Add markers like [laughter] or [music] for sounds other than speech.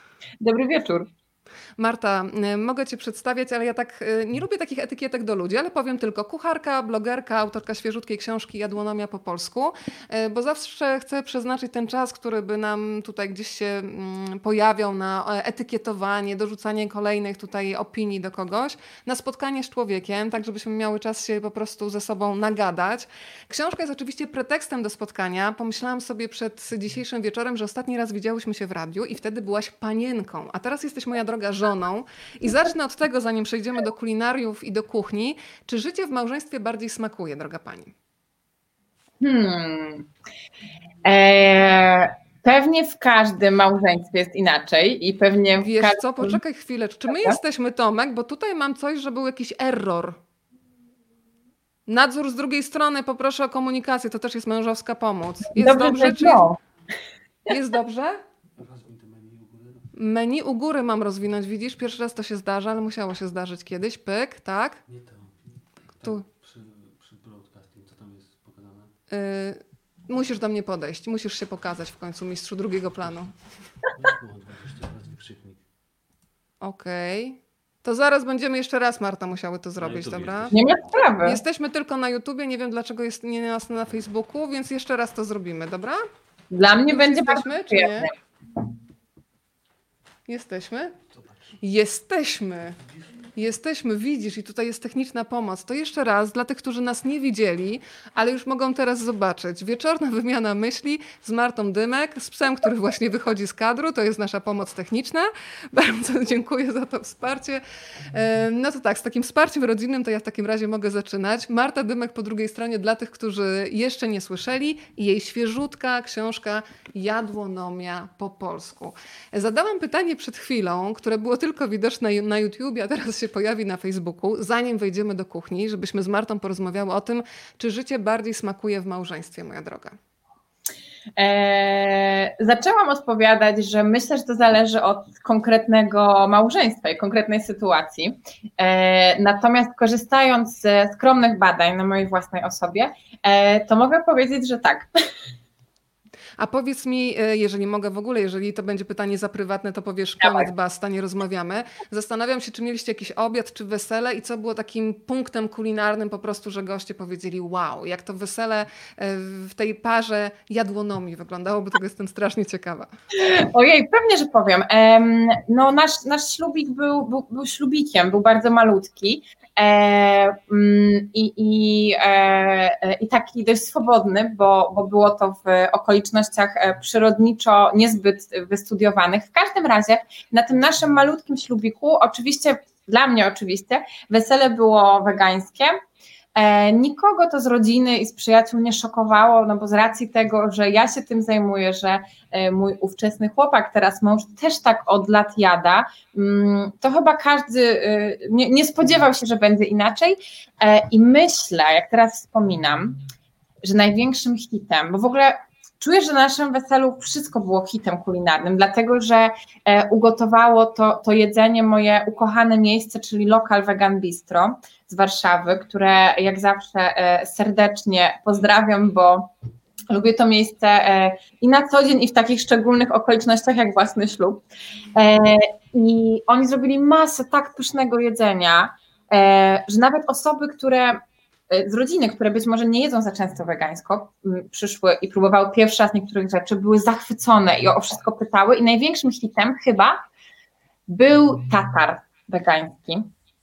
Dobry wieczór. Marta, y, mogę Cię przedstawiać, ale ja tak y, nie lubię takich etykietek do ludzi, ale powiem tylko kucharka, blogerka, autorka świeżutkiej książki Jadłonomia po polsku, y, bo zawsze chcę przeznaczyć ten czas, który by nam tutaj gdzieś się mm, pojawiał na e, etykietowanie, dorzucanie kolejnych tutaj opinii do kogoś, na spotkanie z człowiekiem, tak żebyśmy miały czas się po prostu ze sobą nagadać. Książka jest oczywiście pretekstem do spotkania. Pomyślałam sobie przed dzisiejszym wieczorem, że ostatni raz widziałyśmy się w radiu i wtedy byłaś panienką, a teraz jesteś moja droga żoną. I zacznę od tego, zanim przejdziemy do kulinariów i do kuchni. Czy życie w małżeństwie bardziej smakuje, droga pani? Hmm. Eee, pewnie w każdym małżeństwie jest inaczej i pewnie. Wiesz każdym... co, poczekaj chwilę. Czy my jesteśmy Tomek? Bo tutaj mam coś, że był jakiś error. Nadzór z drugiej strony, poproszę o komunikację, to też jest mężowska pomoc. Jest dobrze, dobrze czy... Jest dobrze? Menu u góry mam rozwinąć, widzisz? Pierwszy raz to się zdarza, ale musiało się zdarzyć kiedyś. Pyk, tak? Nie to. Tu. Przy, przy broadcasting, co tam jest pokazane? Yy, musisz do mnie podejść, musisz się pokazać w końcu, mistrzu drugiego planu. Okej. Okay. To zaraz będziemy jeszcze raz, Marta, musiały to zrobić, dobra? Nie ma sprawy. Jesteśmy tylko na YouTubie, nie wiem dlaczego jest nie nas na Facebooku, więc jeszcze raz to zrobimy, dobra? Dla mnie Już będzie jesteśmy, bardzo czy nie? Jesteśmy? Jesteśmy. Jesteśmy, widzisz, i tutaj jest techniczna pomoc. To jeszcze raz dla tych, którzy nas nie widzieli, ale już mogą teraz zobaczyć. Wieczorna [laughs] wymiana myśli z Martą Dymek, z psem, który właśnie wychodzi z kadru. To jest nasza pomoc techniczna. [laughs] Bardzo dziękuję za to wsparcie. No to tak, z takim wsparciem rodzinnym to ja w takim razie mogę zaczynać. Marta Dymek po drugiej stronie dla tych, którzy jeszcze nie słyszeli jej świeżutka książka Jadłonomia po polsku. Zadałam pytanie przed chwilą, które było tylko widoczne na YouTubie, a teraz się pojawi na Facebooku, zanim wejdziemy do kuchni, żebyśmy z Martą porozmawiały o tym, czy życie bardziej smakuje w małżeństwie, moja droga. Eee, zaczęłam odpowiadać, że myślę, że to zależy od konkretnego małżeństwa i konkretnej sytuacji. Eee, natomiast korzystając ze skromnych badań na mojej własnej osobie, eee, to mogę powiedzieć, że tak. [laughs] A powiedz mi, e, jeżeli mogę w ogóle, jeżeli to będzie pytanie za prywatne, to powiesz koniec, basta, nie rozmawiamy. Zastanawiam się, czy mieliście jakiś obiad, czy wesele i co było takim punktem kulinarnym po prostu, że goście powiedzieli wow, jak to wesele e, w tej parze jadłonomii wyglądało, bo tego jestem strasznie ciekawa. Ojej, pewnie, że powiem. No nasz, nasz ślubik był, był, był ślubikiem, był bardzo malutki. E, mm, i, i, i taki dość swobodny, bo, bo było to w okolicznościach e, przyrodniczo niezbyt wystudiowanych. W każdym razie na tym naszym malutkim ślubiku, oczywiście dla mnie oczywiście, wesele było wegańskie, E, nikogo to z rodziny i z przyjaciół nie szokowało, no bo z racji tego, że ja się tym zajmuję, że e, mój ówczesny chłopak, teraz mąż też tak od lat jada, mm, to chyba każdy nie, nie spodziewał się, że będzie inaczej. I myślę, jak teraz wspominam, że największym hitem, bo w ogóle czuję, że na naszym weselu wszystko było hitem kulinarnym, dlatego że ugotowało to, to jedzenie moje ukochane miejsce, czyli lokal Vegan Bistro z Warszawy, które jak zawsze e, serdecznie pozdrawiam, bo lubię to miejsce e, i na co dzień, i w takich szczególnych okolicznościach jak własny ślub. E, I oni zrobili masę tak pysznego jedzenia, że nawet osoby, które z rodziny, które być może nie jedzą za często wegańsko, przyszły i próbowały pierwszy raz niektórych rzeczy, były zachwycone i o wszystko pytały. I największym hitem chyba był tatar wegański.